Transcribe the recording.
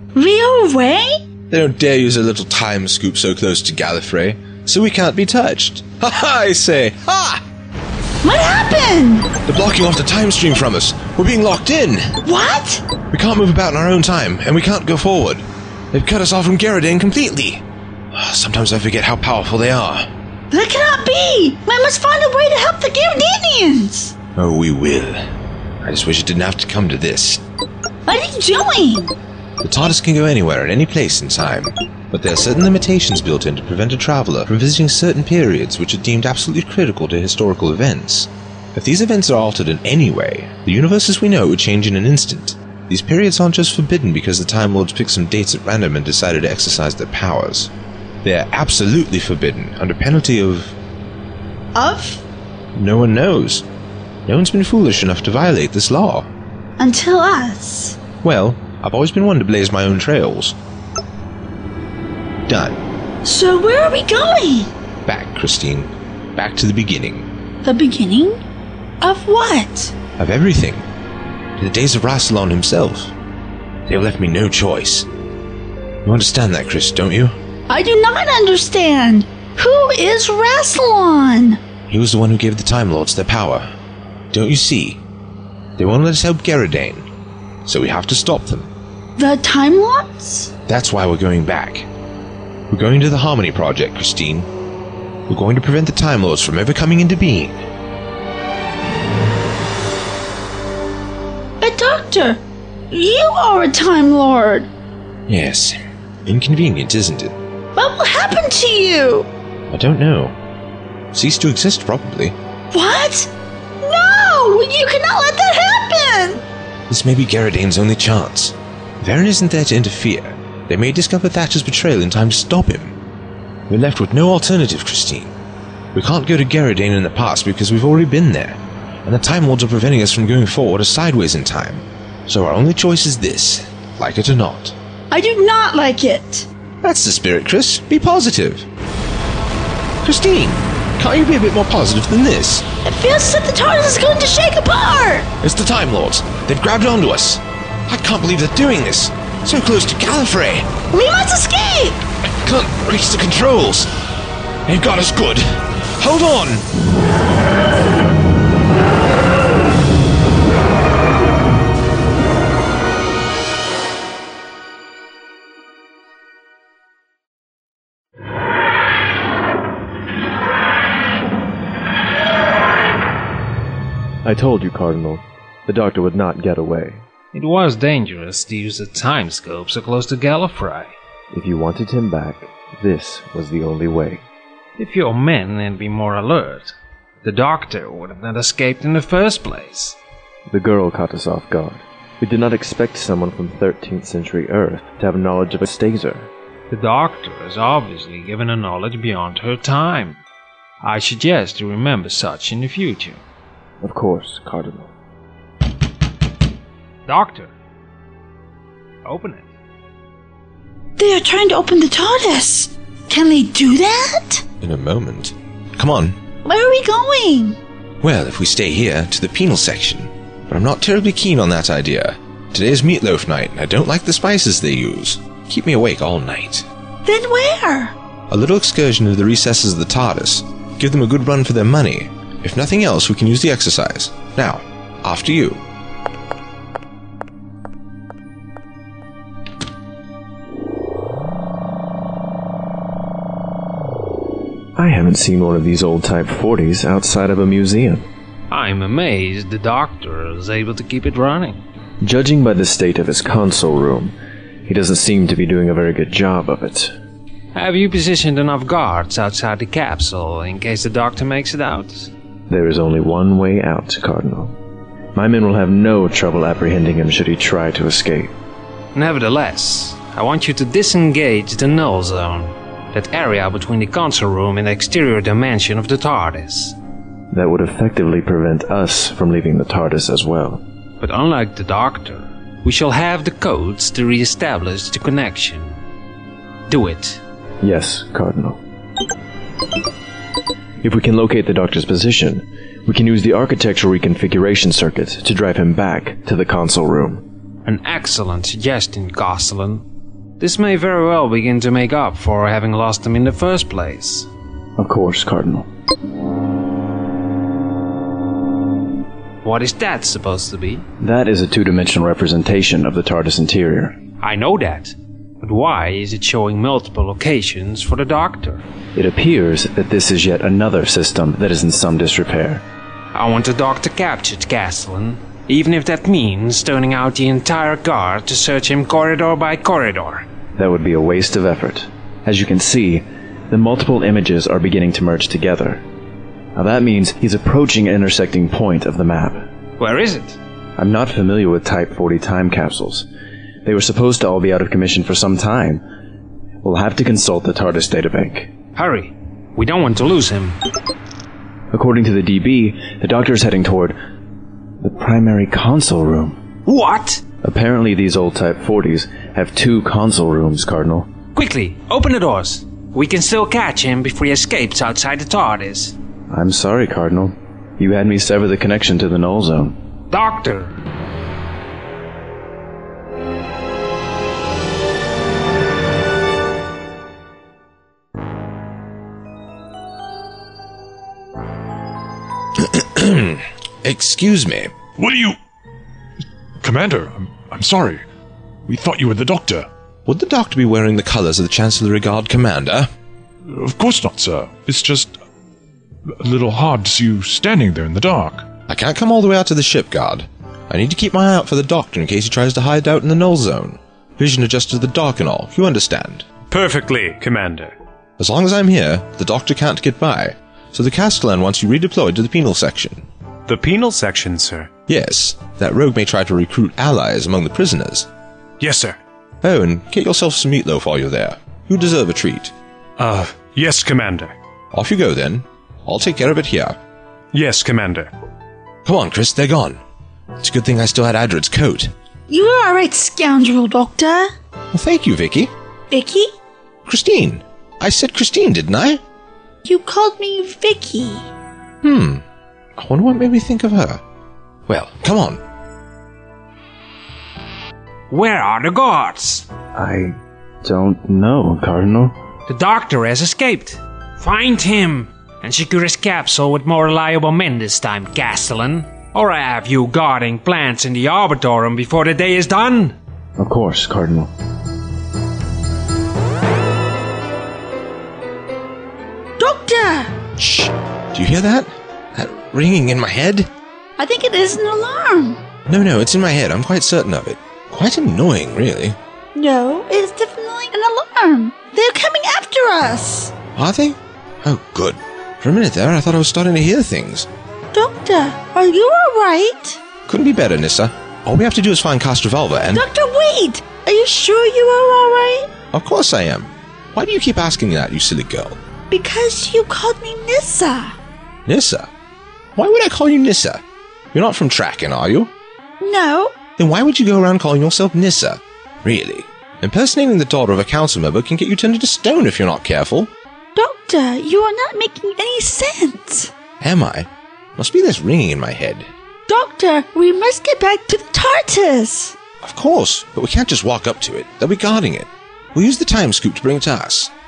Real way? They don't dare use a little time scoop so close to Gallifrey, so we can't be touched. Ha ha, I say. Ha! What happened? They're blocking off the time stream from us. We're being locked in. What? We can't move about in our own time, and we can't go forward. They've cut us off from Gerardin completely. Ah, Sometimes I forget how powerful they are. That cannot be! We must find a way to help the Gyrodinians! Oh, we will. I just wish it didn't have to come to this. What are you doing? The TARDIS can go anywhere in any place in time, but there are certain limitations built in to prevent a traveler from visiting certain periods which are deemed absolutely critical to historical events. If these events are altered in any way, the universe as we know it would change in an instant. These periods aren't just forbidden because the Time Lords picked some dates at random and decided to exercise their powers. They are absolutely forbidden under penalty of Of? no one knows. No one's been foolish enough to violate this law. Until us. Well, I've always been one to blaze my own trails. Done. So where are we going? Back, Christine. Back to the beginning. The beginning? Of what? Of everything. To the days of Rassilon himself. They left me no choice. You understand that, Chris, don't you? I do not understand. Who is Rassilon? He was the one who gave the Time Lords their power. Don't you see? They won't let us help Gerardane, so we have to stop them. The Time Lords? That's why we're going back. We're going to the Harmony Project, Christine. We're going to prevent the Time Lords from ever coming into being. But Doctor, you are a Time Lord. Yes. Inconvenient, isn't it? What will happen to you? I don't know. Cease to exist, probably. What? No! You cannot let that happen! This may be Gerardane's only chance. Varen isn't there to interfere. They may discover Thatcher's betrayal in time to stop him. We're left with no alternative, Christine. We can't go to Gerardane in the past because we've already been there, and the Time Lords are preventing us from going forward or sideways in time. So our only choice is this, like it or not. I do not like it. That's the spirit, Chris. Be positive. Christine, can't you be a bit more positive than this? It feels that the TARDIS is going to shake apart! It's the Time Lords. They've grabbed onto us. I can't believe they're doing this. So close to Gallifrey. We must escape! I can't reach the controls. They've got us good. Hold on. I told you, Cardinal, the doctor would not get away. It was dangerous to use a time scope so close to Gallifrey. If you wanted him back, this was the only way. If your men had been more alert, the doctor would have not escaped in the first place. The girl caught us off guard. We did not expect someone from 13th century Earth to have knowledge of a staser. The doctor is obviously given a knowledge beyond her time. I suggest you remember such in the future. Of course, Cardinal. Doctor, open it. They are trying to open the TARDIS! Can they do that? In a moment. Come on. Where are we going? Well, if we stay here, to the penal section. But I'm not terribly keen on that idea. Today's meatloaf night, and I don't like the spices they use. Keep me awake all night. Then where? A little excursion into the recesses of the TARDIS. Give them a good run for their money. If nothing else, we can use the exercise. Now, after you. I haven't seen one of these old Type 40s outside of a museum. I'm amazed the doctor is able to keep it running. Judging by the state of his console room, he doesn't seem to be doing a very good job of it. Have you positioned enough guards outside the capsule in case the doctor makes it out? There is only one way out, Cardinal. My men will have no trouble apprehending him should he try to escape. Nevertheless, I want you to disengage the null zone, that area between the console room and the exterior dimension of the TARDIS. That would effectively prevent us from leaving the TARDIS as well. But unlike the Doctor, we shall have the codes to re-establish the connection. Do it. Yes, Cardinal. If we can locate the Doctor's position, we can use the architectural reconfiguration circuit to drive him back to the console room. An excellent suggestion, Castellan. This may very well begin to make up for having lost them in the first place. Of course, Cardinal. What is that supposed to be? That is a two dimensional representation of the TARDIS interior. I know that. But why is it showing multiple locations for the doctor? It appears that this is yet another system that is in some disrepair. I want the doctor captured, Castellan. Even if that means turning out the entire guard to search him corridor by corridor. That would be a waste of effort. As you can see, the multiple images are beginning to merge together. Now that means he's approaching an intersecting point of the map. Where is it? I'm not familiar with Type 40 time capsules. They were supposed to all be out of commission for some time. We'll have to consult the TARDIS databank. Hurry. We don't want to lose him. According to the DB, the doctor is heading toward the primary console room. What? Apparently, these old Type 40s have two console rooms, Cardinal. Quickly, open the doors. We can still catch him before he escapes outside the TARDIS. I'm sorry, Cardinal. You had me sever the connection to the null zone. Doctor! Excuse me. What are you. Commander, I'm, I'm sorry. We thought you were the doctor. Would the doctor be wearing the colors of the Chancellery Guard Commander? Of course not, sir. It's just. a little hard to see you standing there in the dark. I can't come all the way out to the ship guard. I need to keep my eye out for the doctor in case he tries to hide out in the null zone. Vision adjusted to the dark and all, you understand. Perfectly, Commander. As long as I'm here, the doctor can't get by, so the Castellan wants you redeployed to the penal section. The penal section, sir. Yes, that rogue may try to recruit allies among the prisoners. Yes, sir. Oh, and get yourself some meatloaf while you're there. You deserve a treat. Uh, yes, Commander. Off you go then. I'll take care of it here. Yes, Commander. Come on, Chris, they're gone. It's a good thing I still had Adred's coat. You were all right, scoundrel doctor. Well, thank you, Vicky. Vicky? Christine. I said Christine, didn't I? You called me Vicky. Hmm. I wonder what made me think of her. Well, come on. Where are the guards? I don't know, Cardinal. The doctor has escaped. Find him and secure his capsule with more reliable men this time, Castellan. Or I have you guarding plants in the Arbitorum before the day is done. Of course, Cardinal. Doctor! Shh. Do you hear that? That ringing in my head? I think it is an alarm. No, no, it's in my head. I'm quite certain of it. Quite annoying, really. No, it's definitely an alarm. They're coming after us. Are they? Oh, good. For a minute there, I thought I was starting to hear things. Doctor, are you all right? Couldn't be better, Nissa. All we have to do is find Cast Revolver and. Doctor, wait! Are you sure you are all right? Of course I am. Why do you keep asking that, you silly girl? Because you called me Nissa. Nissa? Why would I call you Nissa? You're not from Traken, are you? No, Then why would you go around calling yourself Nissa? Really? Impersonating the daughter of a council member can get you turned into stone if you're not careful. Doctor, you are not making any sense. Am I? Must be this ringing in my head. Doctor, we must get back to the TARDIS. Of course, but we can't just walk up to it. They'll be guarding it. We'll use the time scoop to bring it to us.